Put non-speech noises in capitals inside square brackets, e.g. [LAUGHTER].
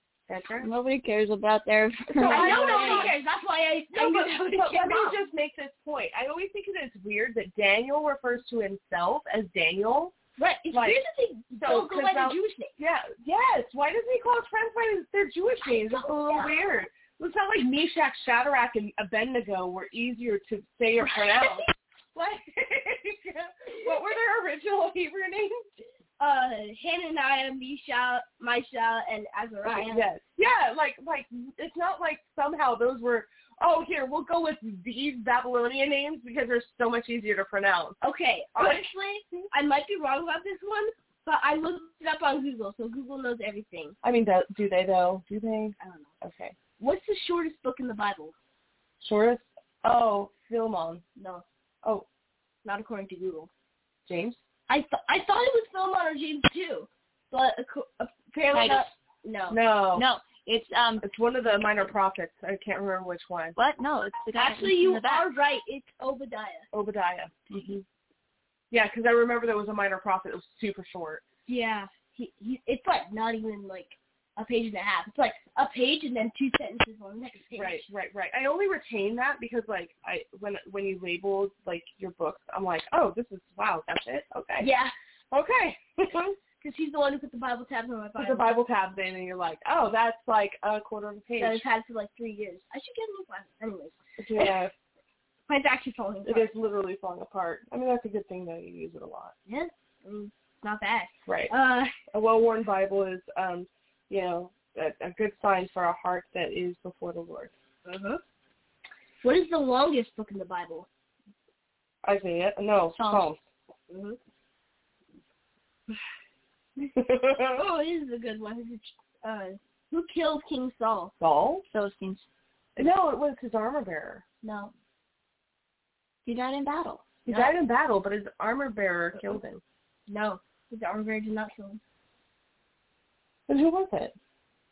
That's right. Nobody cares about [LAUGHS] their. I know I- nobody cares. That's [LAUGHS] why I. I No, knew but, [LAUGHS] that would but get let me wrong. just make this point. I always think that it's weird that Daniel refers to himself as Daniel. Right. [LAUGHS] It's like- weird that they So, don't go 'cause by now- the Jewish name. Yeah. Yes. Why doesn't he call his friends by his- their Jewish names? It's a little weird. It's not like Meshach, Shadrach, and Abednego were easier to [LAUGHS] say or pronounce. like, what were their original Hebrew names? Uh, Hananiah, Mishael, Mishael, and Azariah. Yes. Yeah, like like it's not like somehow those were oh here, we'll go with these Babylonian names because they're so much easier to pronounce. Okay, honestly, I might be wrong about this one, but I looked it up on Google, so Google knows everything. I mean, do, do they though? Do they? I don't know. Okay. What's the shortest book in the Bible? Shortest? Oh, Philemon. No, Oh, not according to Google. James. I th- I thought it was Philemon or James too, but ac- apparently Titus. not. No. No. No, it's um. It's one of the minor prophets. I can't remember which one. What? No, it's the guy. Actually, in you the back. are right. It's Obadiah. Obadiah. hmm Yeah, because I remember there was a minor prophet that was super short. Yeah. He, he it's like not even like a page and a half. It's like a page and then two sentences on the next page. Right, right, right. I only retain that because like I when when you label like your books, I'm like, oh, this is wow, that's it. Okay. Yeah, [LAUGHS] Okay. because he's the one who put the Bible tabs on my Put Bible. the Bible tabs in, and you're like, oh, that's like a quarter of a that I've page. had for like three years. I should get a new Bible. [LAUGHS] Anyways, Yeah, mine's actually falling it apart. is literally falling apart. I mean, that's a good thing though. You use it a lot. Yeah, I mean, not bad. Right. Uh, A well-worn Bible is, um, you know, a, a good sign for a heart that is before the Lord. uh-huh. What is the longest book in the Bible? Isaiah, no, Psalms. Psalms. Mm-hmm. Uh-huh. [LAUGHS] Oh, this is a good one. This is, Uh, who killed King Saul? Saul? Philistines. No, it was his armor bearer. No. He died in battle. He No. died in battle, but his armor bearer killed him. No, his armor bearer did not kill him. Then who was it?